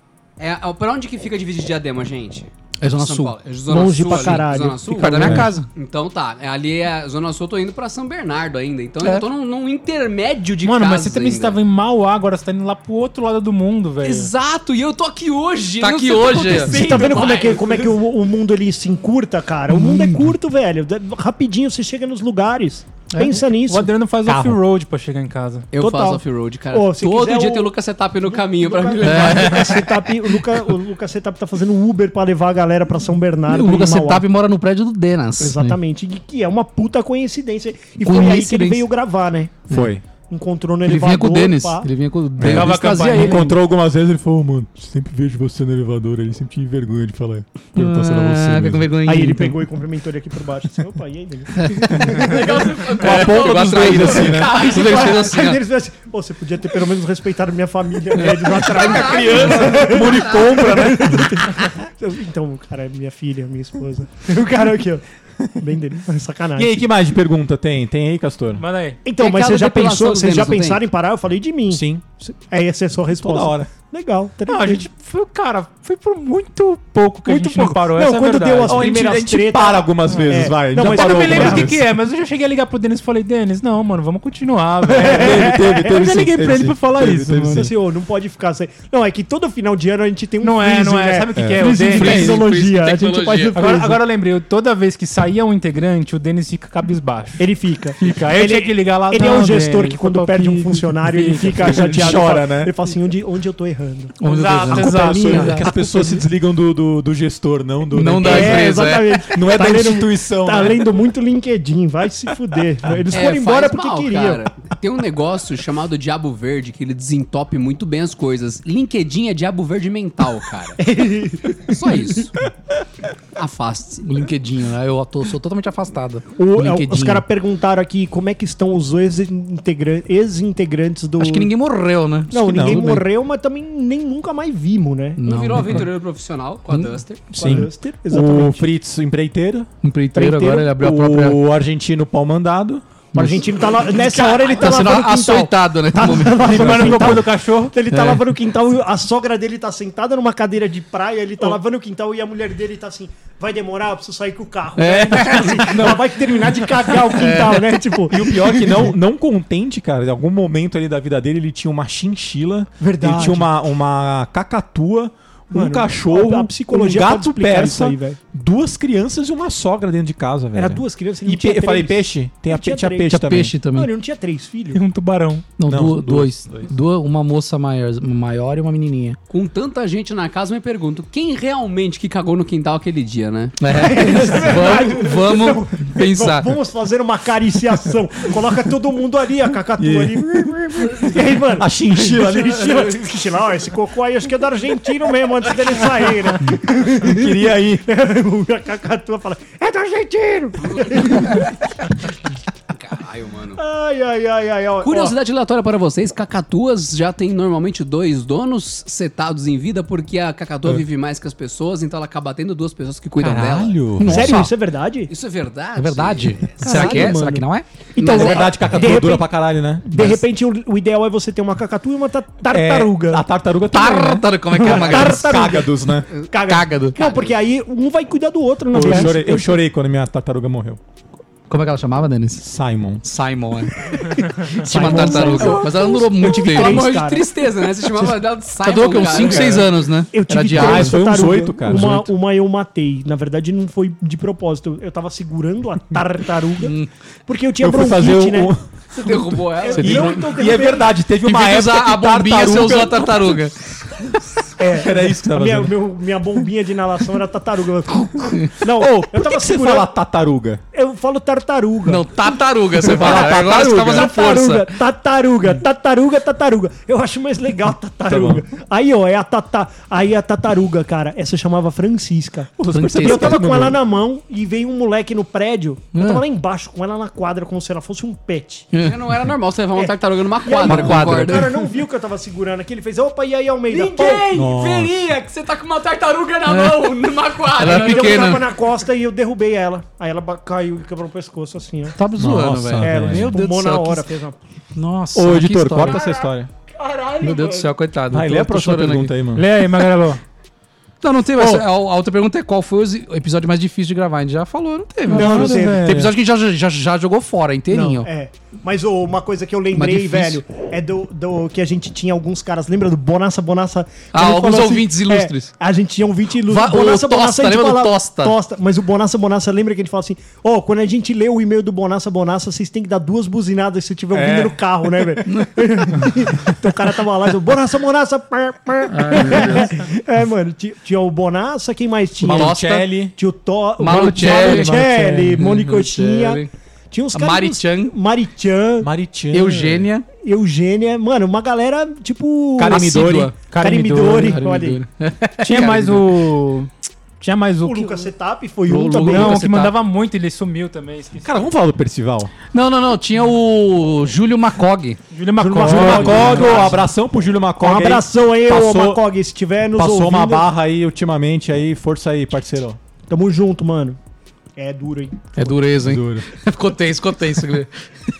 É, a- pra onde que fica dividido Diadema, gente? É Zona São Sul. Paulo. É zona Longe sul pra ali. caralho. Zona sul? Perto da minha É. casa. Então tá, é, ali é Zona Sul, eu tô indo pra São Bernardo ainda. Então É. eu tô num, num intermédio de Mano, casa mas você também ainda. estava em Mauá, agora você tá indo lá pro outro lado do mundo, velho. Exato, e eu tô aqui hoje. Tá eu não aqui sei o que hoje. acontecendo, Você tá vendo como é que, pai. como é que o, o mundo ele se encurta, cara? O mundo é curto, velho. Da- Rapidinho você chega nos lugares. Pensa nisso. O Adriano faz Carro. off-road pra chegar em casa. Eu Total. faço off-road, cara. Ô, se Todo quiser, um dia o- tem o Lucas Setup no caminho pra me Lucas- É. levar. O Lucas Setup- o Luca- o Lucas Setup tá fazendo Uber pra levar a galera pra São Bernardo. O e Lucas Mauá. Setup mora no prédio do Denas. Exatamente. E que é uma puta coincidência. E foi aí que ele Coincidência. veio gravar, né? Foi. Encontrou no Ele elevador. vinha com o Denis. pá. É. Ele vinha com o Tocava a Denis. Tá Trazia campainha. ele. Encontrou algumas vezes, ele falou, mano, sempre vejo você no elevador, ele sempre tinha vergonha de falar. Perguntar se era você Ah, mesmo. fica com É, vergonha. Aí ele pegou e cumprimentou ele aqui por baixo. Assim, opa, e aí, Denis? Com a ponta dos dois, assim, né? Tudo ele fez assim, Aí ó. eles falaram assim, "Pô, você podia ter pelo menos respeitado minha família, né? Eles atrás da criança. Moricombra, né? Então, cara, é minha filha, minha esposa. O cara aqui, ó. Bem dele, E sacanagem. aí, que mais de pergunta tem? Tem aí, Castor? Manda aí. Então, Tem mas aquela você já depilação pensou, dos vocês já dedos, não tem? pensaram em parar? Eu falei de mim. Sim, Aí essa é a sua resposta. toda hora. Legal. tá Não, Ah, a gente foi, cara, foi por muito pouco que Muito a gente pouco. não parou. Não, essa é a quando deu verdade. as- Ó, a gente, a primeiras gente treta- para algumas vezes, É. vai. A gente Não, já mas eu parou Eu não me lembro o algumas que, que vezes. é, mas eu já cheguei a ligar pro Denis e falei, Denis, não, mano, vamos continuar, velho. Teve, É, teve, teve. Eu já sim, liguei teve pra ele sim. pra falar Teve, isso, teve mano. sim. Assim, ô, não pode ficar sem. Não, é que todo final de ano a gente tem um. Não é, não é. Sabe o que, que é? O Freeze Denis. de freeze, tecnologia. freeze A de gente faz tecnologia. o Agora, freeze. agora eu lembrei, eu- toda vez que saía um integrante, o Denis fica cabisbaixo. Ele fica. Fica. Aí eu tinha que ligar lá. né? Ele é não, um gestor Denis, que quando foi perde um palpite, funcionário, ele fica chateado. Chora, ele fala- né? Ele fala assim, onde, onde eu tô errando? Um Exato, culpa é exato. minha. É que as pessoas se desligam do, do, do gestor, não do. Não da empresa, é. Não é da instituição, Tá né? lendo muito LinkedIn, vai se fuder. Eles foram embora É, faz porque mal, queriam. cara. Tem um negócio chamado Diabo Verde que ele desentope muito bem as coisas. LinkedIn é Diabo Verde mental, cara. Só isso. Afaste-se. O LinkedIn, né? Eu tô, sou totalmente afastado. O- do é, LinkedIn. os caras perguntaram aqui como é que estão os ex-integra- ex-integrantes do. Acho que ninguém morreu, né? Não, que não, ninguém tudo bem. morreu, mas também nem nunca mais vimos, né? Não, Hum? virou nunca. aventureiro profissional com a Duster. Sim. Cluster, O Exatamente. Fritz, o empreiteiro. Empreiteiro agora, ele abriu a própria. O argentino pau mandado. O argentino tá lá. Nessa hora ele tá, Tá sendo lavando o quintal. açoitado, né? no momento. Limpando o cocô do cachorro. Ele tá lavando o quintal e a sogra dele tá sentada numa cadeira de praia, ele tá lavando o quintal e a mulher dele tá assim, vai demorar, eu preciso sair com o carro. É. Assim, ela vai terminar de cagar o quintal, né? Tipo, E o pior é que não, não contente, cara, em algum momento ali da vida dele, ele tinha uma chinchila. Verdade. Ele tinha uma, uma cacatua, um Mano, cachorro, a- a psicologia um pode gato explicar isso persa, aí, velho. duas crianças e uma sogra dentro de casa, velho. era duas crianças, E ele não pe- tinha eu falei três. peixe? Tem a, Não tinha pe- tinha três. peixe Tinha também. peixe também. Mano, ele não tinha três E filhos. um tubarão. Não, Não, du- dois. dois. Duas, uma moça maior, maior e uma menininha. Com tanta gente na casa, eu me pergunto, quem realmente que cagou no quintal aquele dia, né? É. vamos, vamos pensar. Vamos fazer uma cariciação. Coloca todo mundo ali, a cacatua ali. E aí, mano, A chinchila né? ali. Cristina, Cristina, ó, esse cocô aí acho que é do argentino mesmo, antes dele sair, né? queria ir. A cacatua fala, é do argentino! Caralho, mano. Ai, ai, ai, ai. ó, ó. Curiosidade aleatória para vocês, cacatuas já tem normalmente dois donos setados em vida, porque a É. cacatua vive mais que as pessoas, então ela acaba tendo duas pessoas que cuidam dela. Caralho. Sério, isso é verdade? Isso é verdade? É verdade? Será Caralho, que é? mano. Será que não é? Então, É verdade, a- cacatua de dura repente- pra caralho, né? De repente, o, o ideal é você ter uma cacatua e uma ta- É, tartaruga. a tartaruga também, né? Tártaro, como é que é uma Os cágados, né? Caga. Cágado. Não, porque aí um vai cuidar do outro, na Eu verdade. chorei, eu chorei quando minha tartaruga morreu. Como é que ela chamava, Denis? Simon. Simon. Tinha uma tartaruga. Mas ela não durou muito tempo. Ela três, morreu de cara. tristeza, né? Você chamava ela de Simon, Ela durou o quê? é Uns cara. 5, 6 anos, né? Eu tive três Era Ah, diário. isso foi uns tartarugas. oito, cara, uns Uma, oito. uma eu matei. Na verdade, não foi de propósito. Eu tava segurando a tartaruga porque eu tinha Hum. Eu fui bronquite, fazer um- o. né? o- Você derrubou ela? E eu então E é derrubei- verdade, teve Em uma vez época de usar que É, a bombinha, você usou a tartaruga. Era isso que A tava minha, fazendo. meu- minha bombinha de inalação era tartaruga. Não, eu Por que, tava que você segurando. fala tartaruga? Eu falo tartaruga. Não, tartaruga, você fala. Fala Agora você tá fazendo Tartaruga, força. tartaruga, tartaruga, tartaruga. Eu acho mais legal tartaruga. Tá aí, ó, é a tata, aí a tartaruga, cara. Essa chamava Francisca. Você Francesca. E percebeu eu tava que com ela não- na mão e veio um moleque no prédio. Eu Ah. tava lá embaixo com ela na quadra, como se ela fosse um pet. Já não era normal você levar uma tartaruga numa Uma quadra, É. quadra. O cara concorda? não viu que eu tava segurando aqui. Ele fez, opa, e aí, Almeida? Nossa. veria que você tá com uma tartaruga na É. mão, numa quadra. Ela Ele deu um pequena. tapa na costa e eu derrubei ela. Aí ela ba- caiu e quebrou o pescoço, assim, ó. Tá zoando, Nossa, velho. É, velho. ela Meu Deus do espumou céu. na que- hora. Fez uma... Nossa. Ô, que editor, história. corta essa história. Caralho, Meu Deus mano. do céu, coitado. Ah, Tô- lê a tô próxima chorando pergunta aqui. aí, mano. Lê aí, Magrelo. Não, não teve. Ô. A, a outra pergunta é qual foi o episódio mais difícil de gravar? A gente já falou, não teve. Não, não sei. Tem episódio que a gente já, já, já jogou fora inteirinho. É. Mas ô, uma coisa que eu lembrei, Mas velho, difícil. é do, do que a gente tinha alguns caras. Lembra do Bonassa Bonassa? Ah, Ele alguns falou ouvintes ilustres. é, a gente tinha um ouvinte ilustre. Va- o Tosta, a gente lembra do Tosta? Tosta. Mas o Bonassa Bonassa, lembra que ele fala assim: Ó, quando a gente lê o e-mail do Bonassa Bonassa, vocês têm que dar duas buzinadas se tiver ouvindo no carro, né, velho? então o cara tava lá, e falou, Bonassa Bonassa. pá, pá." é, mano, ti- tinha o Bonassa, quem mais tinha? Malosta. Tinha o To. o Malucelli. Malucelli, Monicotinha. Malucelli. Tinha uns A caras. Marichan. Marichan, Maritiana. É. Eugênia. Eugênia. Mano, uma galera tipo. Karimidori. assídua. Karimidori, Karimidori. Olha aí. Tinha mais o. Tinha mais o. O que- Lucas Setup foi O um Lu- também. Não, o Lucas que Setup. mandava muito, ele sumiu também. Esqueci. Cara, vamos falar do Percival. Não, não, não. Tinha o Júlio Macog. Júlio Macó. Júlio Júlio Olha, Macog, cara. abração pro Júlio um Macog. aí. abração aí, ô Passou- Macog, se tiver nos Passou uma ouvindo, barra aí ultimamente aí, força aí, parceiro. Tamo junto, mano. É duro, hein? É dureza, hein? Duro. ficou tenso, ficou tenso. Guilherme.